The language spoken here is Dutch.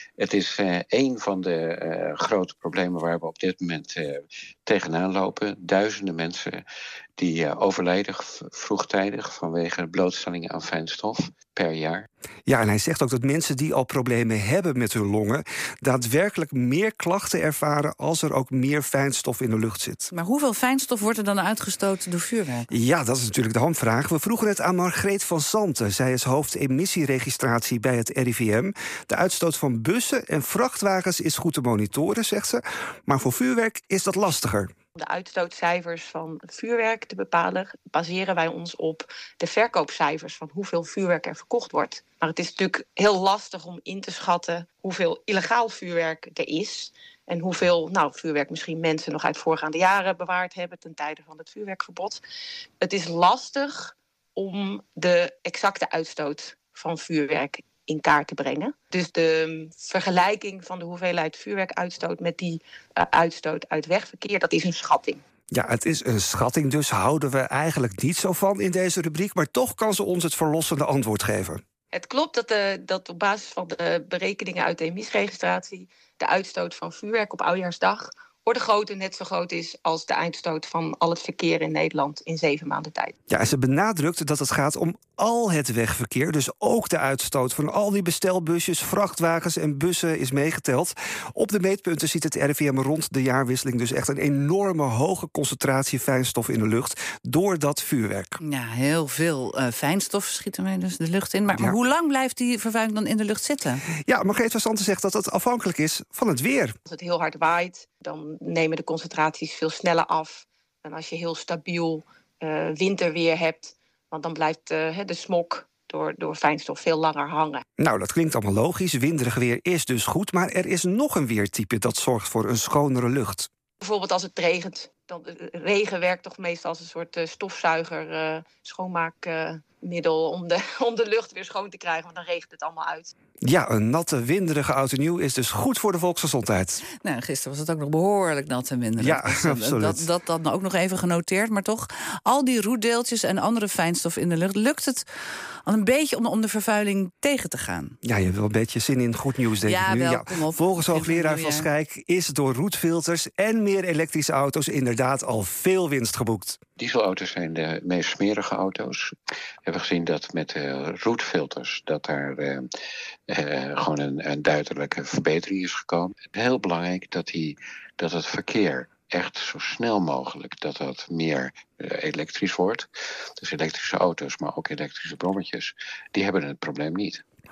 Het is uh, een van de uh, grote problemen waar we op dit moment tegenaan lopen. Duizenden mensen die overlijden vroegtijdig vanwege blootstelling aan fijnstof per jaar. Ja, en hij zegt ook dat mensen die al problemen hebben met hun longen daadwerkelijk meer klachten ervaren als er ook meer fijnstof in de lucht zit. Maar hoeveel fijnstof wordt er dan uitgestoten door vuurwerk? Ja, dat is natuurlijk de hamvraag. We vroegen het aan Margreet van Santen. Zij is hoofd emissieregistratie bij het RIVM. De uitstoot van bussen en vrachtwagens is goed te monitoren, zegt ze. Maar voor vuurwerk is dat lastiger. De uitstootcijfers van vuurwerk te bepalen, baseren wij ons op de verkoopcijfers van hoeveel vuurwerk er verkocht wordt. Maar het is natuurlijk heel lastig om in te schatten hoeveel illegaal vuurwerk er is. En hoeveel nou, vuurwerk misschien mensen nog uit voorgaande jaren bewaard hebben ten tijde van het vuurwerkverbod. Het is lastig om de exacte uitstoot van vuurwerk in kaart te brengen. Dus de vergelijking van de hoeveelheid vuurwerkuitstoot met die uh, uitstoot uit wegverkeer, dat is een schatting. Ja, het is een schatting, dus houden we eigenlijk niet zo van in deze rubriek. Maar toch kan ze ons het verlossende antwoord geven. Het klopt dat, de, dat op basis van de berekeningen uit de emissieregistratie de uitstoot van vuurwerk op oudjaarsdag orde grootte net zo groot is als de eindstoot van al het verkeer in Nederland in zeven maanden tijd. Ja, ze benadrukte dat het gaat om al het wegverkeer, dus ook de uitstoot van al die bestelbusjes, vrachtwagens en bussen is meegeteld. Op de meetpunten ziet het RIVM rond de jaarwisseling dus echt een enorme hoge concentratie fijnstof in de lucht door dat vuurwerk. Ja, heel veel uh, fijnstof schiet ermee dus de lucht in. Maar, ja. maar, hoe lang blijft die vervuiling dan in de lucht zitten? Ja, Margreet van Santen zegt dat het afhankelijk is van het weer. Als het heel hard waait, dan nemen de concentraties veel sneller af. En als je heel stabiel uh, winterweer hebt, want dan blijft uh, de smok door, door fijnstof veel langer hangen. Nou, dat klinkt allemaal logisch. Winderig weer is dus goed. Maar er is nog een weertype dat zorgt voor een schonere lucht. Bijvoorbeeld als het regent. Dan, regen werkt toch meestal als een soort uh, stofzuiger, uh, schoonmaakmiddel om, de, om de lucht weer schoon te krijgen. Want dan regent het allemaal uit. Ja, een natte, winderige oud en nieuw is dus goed voor de volksgezondheid. Nou, gisteren was het ook nog behoorlijk nat en winderig. Ja, dus, absoluut. Dat, dat, nou ook nog even genoteerd. Maar toch, al die roetdeeltjes en andere fijnstof in de lucht... lukt het al een beetje om, om de vervuiling tegen te gaan. Ja, je hebt wel een beetje zin in goed nieuws, denk ja, ik nu. Wel, ja, kom op. Volgens hoogleraar Van Schijk is door roetfilters... en meer elektrische auto's inderdaad al veel winst geboekt. Dieselauto's zijn de meest smerige auto's. We hebben gezien dat met de roetfilters... dat daar uh, uh, gewoon een, een, duidelijke verbetering is gekomen. Heel belangrijk dat, die, dat het verkeer echt zo snel mogelijk dat dat meer uh, elektrisch wordt. Dus elektrische auto's, maar ook elektrische brommetjes, die hebben het probleem niet.